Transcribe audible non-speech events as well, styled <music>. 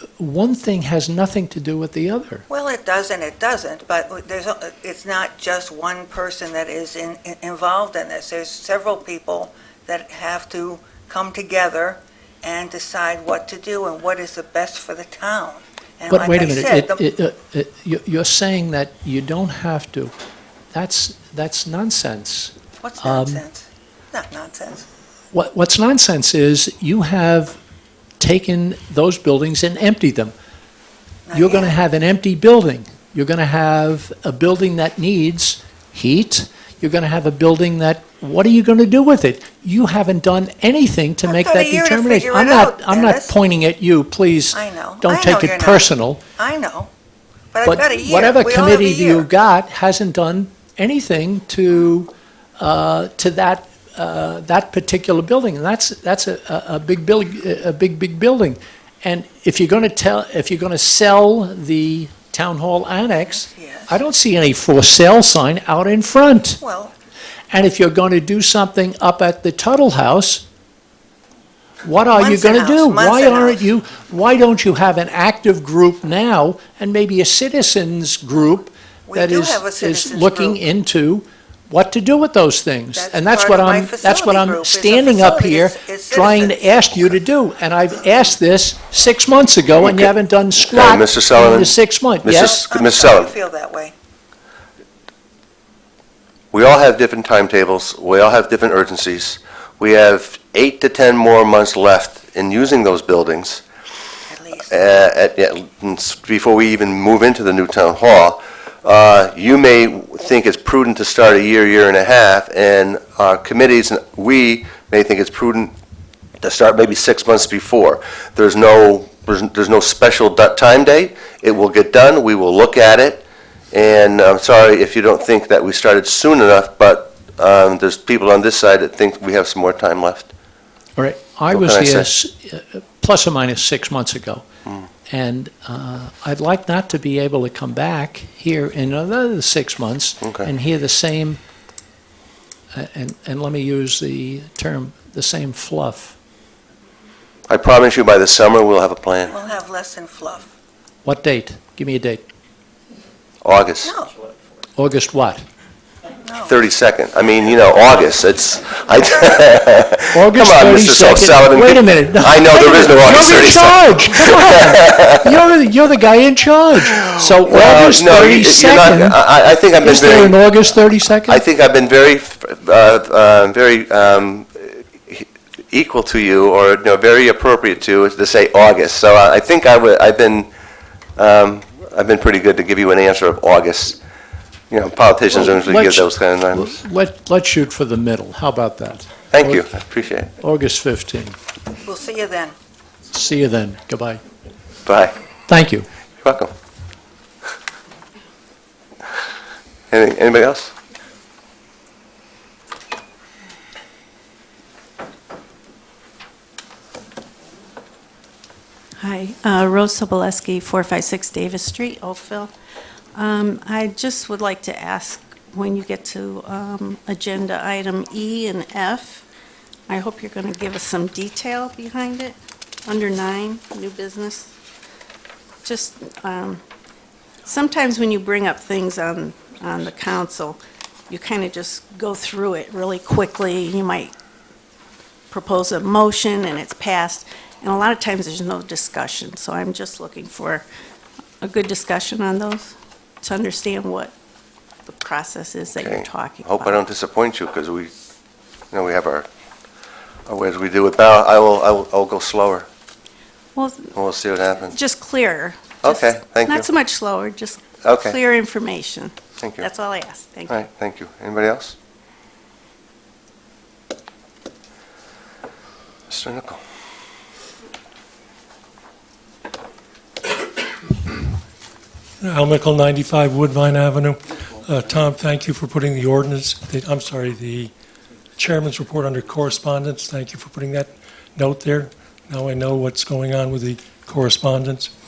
one thing has nothing to do with the other. Well, it does and it doesn't, but there's, a- it's not just one person that is in, in- involved in this. There's several people that have to come together and decide what to do and what is the best for the town. And But like wait a I minute, said, it, the- it, uh, it, you- you're saying that you don't have to. That's, that's nonsense. What's um, nonsense? Not nonsense. What, what's nonsense is you have taken those buildings and emptied them. Not You're going to yet. have an empty building. You're going to have a building that needs heat. You're going to have a building that, what are you going to do with it? You haven't done anything to I've make got a that year to determination. figure I'm it not, out, I'm not Dennis. pointing at you, please. I know. I Don't know take you're it not. personal. I know, but I've But got a year. whatever We all have a committee year. you got hasn't done anything to, uh, to that, uh, that particular building. And that's, that's a, a a big building, a big, big building. And if you're going to tell, if you're going to sell the town hall annex, Yes. I don't see any for sale sign out in front. Well, And if you're going to do something up at the Tuttle House, what are you Munson going to do? House, Why Munson aren't House. you, why don't you have an active group now and maybe a citizens group We that do is, have a is citizens looking group. into what to do with those things? That's And that's part what of my I'm, that's what facility group, I'm is a standing up facility, here it's- it's trying to citizens. ask you to do. And I've asked this six months ago and you Okay. haven't done squat Mr. Sullivan? in the six months. Mrs. Yes? I'm Ms. sorry you Sullivan. feel that way. We all have different timetables, we all have different urgencies. We have eight to 10 more months left in using those buildings At least. uh, at- at- before we even move into the new town hall. Uh, You may think it's prudent to start a year, year and a half, and our committees, and we may think it's prudent to start maybe six months before. There's no, there's there's no special du- time date. It will get done, we will look at it, and I'm sorry if you don't think that we started soon enough, but um, there's people on this side that think we have some more time left. All right, I What was can I Hmm. here s- uh, plus or minus six months ago, and uh, I'd like not to be able to come back here in another six months Okay. and hear the same, uh, and, and let me use the term, the same fluff. I promise you by the summer, we'll have a plan. We'll have less than fluff. What date? Give me a date. August. No, August what? no. 32nd. I mean, you know, August, it's, I, <laughs> August on, Mr. 32nd. Sullivan. Wait a minute. No, I know wait a there is no minute. August You're in 32nd. charge. <laughs> Come on. You're, you're the guy in charge. So well, August no, you- you're not, 32nd, I, I- I think I've been is there an very, August 32nd? I think I've been very, uh, uh, very, um, e- equal to you, or, no, very appropriate to, is to say August. So I I think I would, I've been, um, I've been pretty good to give you an answer of August. You know, politicians Well, usually give let's- those kind of numbers. Let, let's shoot for the middle. How about that? Thank you, I appreciate it. August 15. We'll see you then. See you then. Goodbye. Bye. Thank you. You're welcome. Any- Anybody else? Hi, uh, Rose Soboleski, 456 Davis Street, Oakville. Um, I just would like to ask, when you get to um, Agenda Item E and F, I hope you're going to give us some detail behind it, under nine, new business. Just, um, sometimes when you bring up things on, on the council, you kind of just go through it really quickly. You might propose a motion and it's passed, and a lot of times there's no discussion, so I'm just looking for a good discussion on those, to understand what the process is that you're Okay. talking about. Hope I don't disappoint you, because we, you know, we have our, our ways we do it, but I will, I will, I'll go slower, Well, and we'll see what happens. just clearer. Okay, Just thank you. Not so much slower, just Okay. clear information. Thank you. That's all I ask, thank you. All right, thank you. Anybody else? Mr. Nichol? Al Mickle, 95 Woodvine Avenue. Uh, Tom, thank you for putting the ordinance, the- I'm sorry, the chairman's report under correspondence. Thank you for putting that note there. Now I know what's going on with the correspondence.